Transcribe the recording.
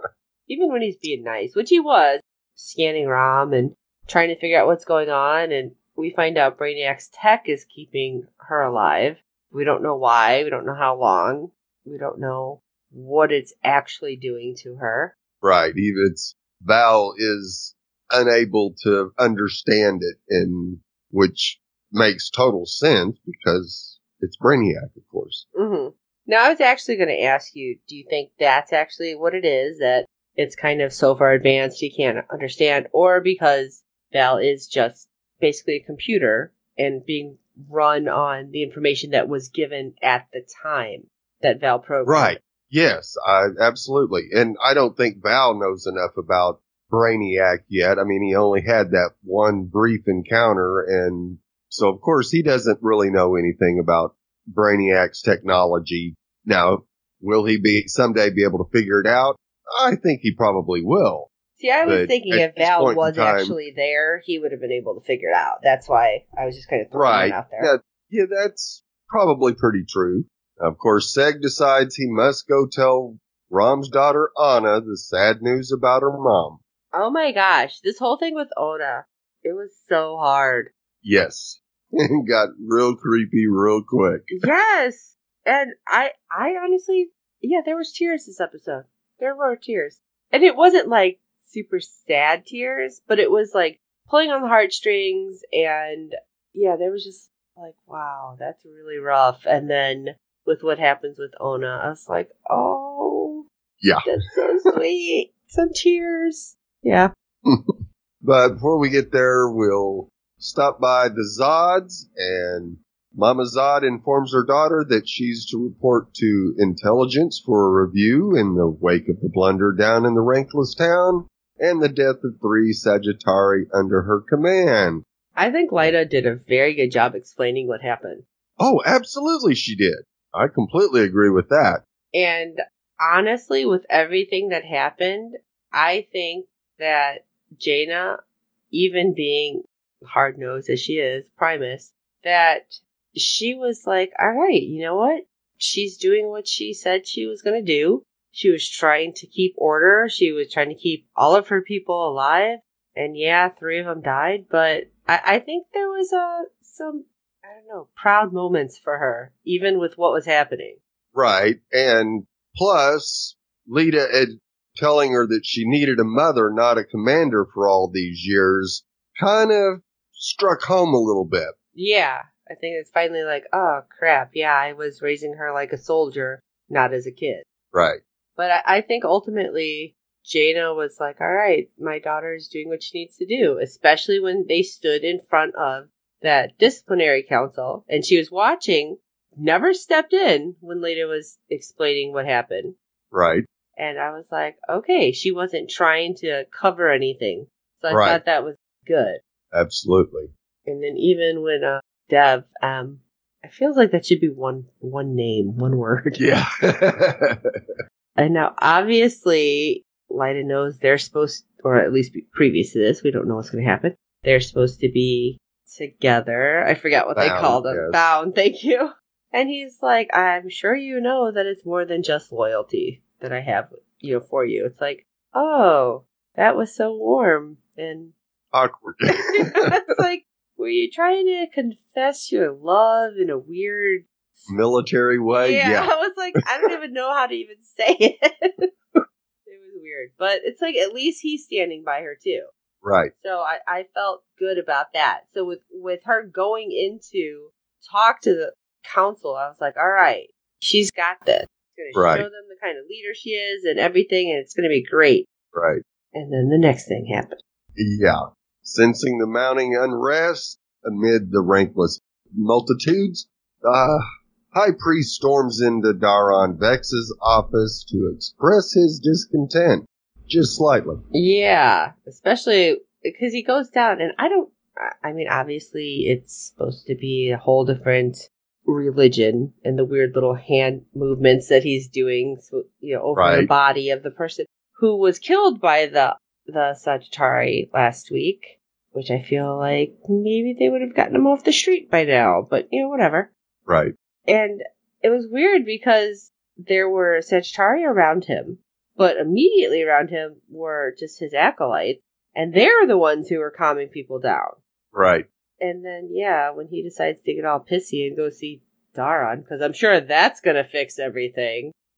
even when he's being nice, which he was, scanning Rhom and trying to figure out what's going on, and we find out Brainiac's tech is keeping her alive. We don't know why, we don't know how long, we don't know what it's actually doing to her. Right. Even it's Val is unable to understand it and which makes total sense because it's Brainiac, of course. hmm Now, I was actually going to ask you, do you think that's actually what it is, that it's kind of so far advanced he can't understand, or because Val is just basically a computer and being run on the information that was given at the time that Val programmed? Right. Yes, I, absolutely. And I don't think Val knows enough about Brainiac yet. I mean, he only had that one brief encounter and so of course he doesn't really know anything about Brainiac's technology. Now, will he be someday be able to figure it out? I think he probably will. See, I was But thinking if Val was time- actually there, he would have been able to figure it out. That's why I was just kind of throwing Right. that out there. Yeah, yeah, that's probably pretty true. Of course, Seg decides he must go tell Rhom's daughter Ona the sad news about her mom. Oh my gosh, this whole thing with Ona, it was so hard. Yes. It got real creepy real quick. yes, and I, I honestly, yeah, there was tears this episode. There were tears, and it wasn't like super sad tears, but it was like pulling on the heartstrings, and yeah, there was just like, wow, that's really rough. And then with what happens with Ona, I was like, oh, Yeah. that's so sweet. Some tears. Yeah. But before we get there, we'll stop by the Zods and Mama Zod informs her daughter that she's to report to intelligence for a review in the wake of the blunder down in the rankless town and the death of three Sagittari under her command. I think Lyta did a very good job explaining what happened. Oh, absolutely she did. I completely agree with that. And honestly, with everything that happened, I think that Jayna, even being hard nosed as she is, Primus, that she was like, all right, you know what? She's doing what she said she was going to do. She was trying to keep order. She was trying to keep all of her people alive. And yeah, three of them died, but I, I think there was a, some, I don't know, proud moments for her, even with what was happening. Right. And plus, Lyta had telling her that she needed a mother, not a commander for all these years, kind of struck home a little bit. Yeah. I think it's finally like, oh crap, yeah, I was raising her like a soldier, not as a kid. Right. But I, I think ultimately Jayna was like, all right, my daughter is doing what she needs to do, especially when they stood in front of that disciplinary council and she was watching, never stepped in when Lyta was explaining what happened. Right. And I was like, okay, she wasn't trying to cover anything. So I Right. thought that was good. Absolutely. And then even when uh, Dev, um, it feels like that should be one one name, one word. Yeah. And now, obviously, Lyta knows they're supposed, or at least previous to this, we don't know what's going to happen. They're supposed to be together. I forgot what they called them. yes. Bound. Thank you. And he's like, I'm sure you know that it's more than just loyalty that I have, you know, for you. It's like, oh, that was so warm. And Awkward. it's like, were you trying to confess your love in a weird Military way. yeah, Yeah. I was like, I don't even know how to even say it. it was weird, but it's like at least he's standing by her too. Right. So I, I felt good about that. So with with her going into talk to the council, I was like, all right, she's got this. She's gonna Right. show them the kind of leader she is and everything, and it's gonna be great. Right. And then the next thing happened. Yeah. Sensing the mounting unrest amid the rankless multitudes, the high priest storms into Daron Vex's office to express his discontent. Just slightly. Yeah, especially because he goes down, and I don't. I- mean, obviously, it's supposed to be a whole different religion and the weird little hand movements that he's doing, so, you know, over the body of the person who was killed by the the Sagittari last week. Which I feel like maybe they would have gotten him off the street by now, but you know, whatever. Right. And it was weird because there were Sagittari around him, but immediately around him were just his acolytes, and they're the ones who are calming people down. Right. And then, yeah, when he decides to get all pissy and go see Daron, because I'm sure that's gonna fix everything.